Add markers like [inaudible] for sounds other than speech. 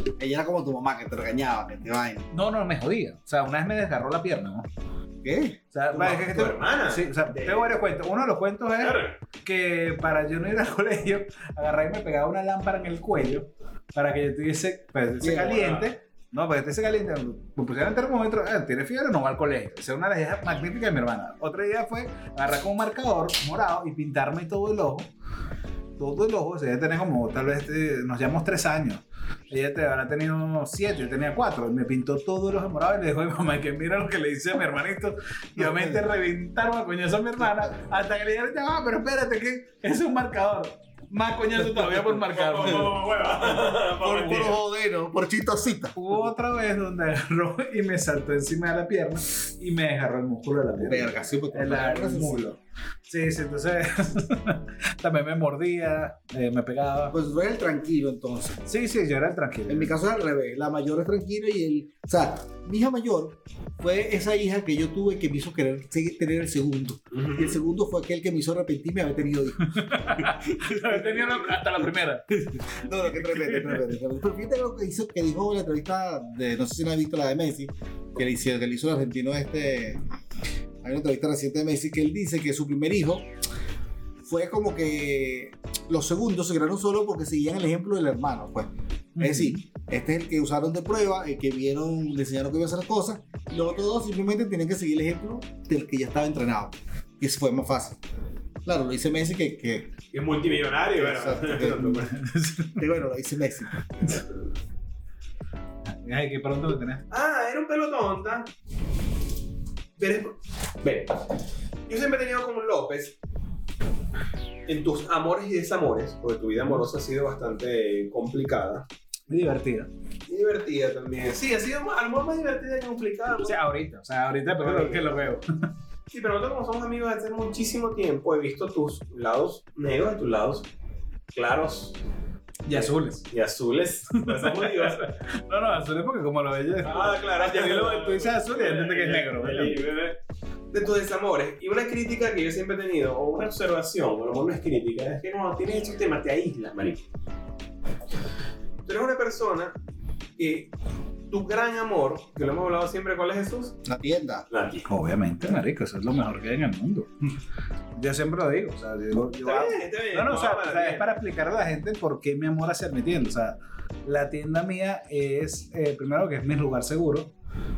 Ella era como tu mamá que te regañaba, que te vaina. No, no, me jodía. O sea, una vez me desgarró la pierna, ¿no? ¿Qué? O sea, Tu vale, ma- es que tu tengo- hermana. Sí, o sea, De- tengo varios cuentos. Uno de los cuentos es Claro. que para yo no ir al [laughs] colegio, agarré y me pegaba una lámpara en el cuello para que yo tuviese, para que estuviese Bien, caliente. No, para que estuviese caliente, me pusieron el termómetro, ah, tiene fiebre, no va al colegio. Esa es una de las ideas magníficas de mi hermana. Otra idea fue agarrar con un marcador morado y pintarme todo el ojo. Todo el ojo, o sea, ella tenía como, tal vez eh, nos llamamos tres años. Ella te habrá tenido unos siete, yo tenía cuatro. Y me pintó todo el ojo morado y le dijo a mi mamá que mira lo que le hice a mi hermanito. Y obviamente reventaron a coñazo a mi hermana hasta que le dijeron, ya va, pero espérate que es un marcador. Más coñazo todavía por Como- marcador. como hueva. [laughs] Como Por, por mentira. jodero, por chistosita. Hubo otra vez donde agarró y me saltó encima de la pierna y me desgarró el músculo de la pierna. Verga, sí, pues, porque El, el muslo. Sí, sí, entonces [laughs] también me mordía, eh, me pegaba. Pues tú eres el tranquilo entonces. Sí, sí, yo era el tranquilo. En mi caso es al revés, la mayor es tranquila y el... O sea, mi hija mayor fue esa hija que yo tuve que me hizo querer seguir- tener el segundo. Y el segundo fue aquel que me hizo arrepentirme de haber tenido hijos. Tenía una- hasta la primera. No, no, que repete, repete, repete. Pero fíjate lo que hizo, que dijo en la entrevista de, no sé si la has visto, la de Messi, que le hizo, que le hizo el argentino este. Hay una entrevista reciente de Messi que él dice que su primer hijo fue como que los segundos se crearon solo porque seguían el ejemplo del hermano, pues. Es decir, este es el que usaron de prueba, el que vieron, le enseñaron que iba a hacer las cosas, y los otros dos simplemente tienen que seguir el ejemplo del que ya estaba entrenado. Y eso fue más fácil. Claro, lo dice Messi que, que Es multimillonario, bueno. Exacto. [laughs] Y bueno, lo dice Messi. [laughs] Ay, qué pronto lo tenés. Ah, era un pelo tonta. Pero es- Ven. Yo siempre he tenido como un López. En tus amores y desamores, porque tu vida amorosa ha sido bastante complicada. Muy divertido. Y divertida también. Sí, ha sido más- a lo mejor más divertida que complicada. ¿no? O sea, ahorita, o sea, ahorita, pero creo que lo [laughs] veo. Sí, pero nosotros como somos amigos desde hace muchísimo tiempo, he visto tus lados negros y tus lados claros Y azules. y azules. Pues somos amigos. No, no, azules porque como lo veía. Ah, claro. Ya vi lo- tú dices azul y entiende que es negro, ¿verdad? De tus desamores. Y una crítica que yo siempre he tenido, o una observación, o a lo mejor no es crítica, es que cuando tienes estos temas te aíslas, marico. Tú eres una persona que tu gran amor, que lo hemos hablado siempre, ¿cuál es Jesús? La tienda. Nadie. Obviamente, marico, eso es lo mejor que hay en el mundo. [laughs] Yo siempre lo digo, o sea, yo, yo Está bien, está Ah, bien. No, no, o sea, Vamos a o sea, hablar es para explicar a la gente por qué mi amor hacia mi tienda. O sea, la tienda mía es, eh, primero que es mi lugar seguro.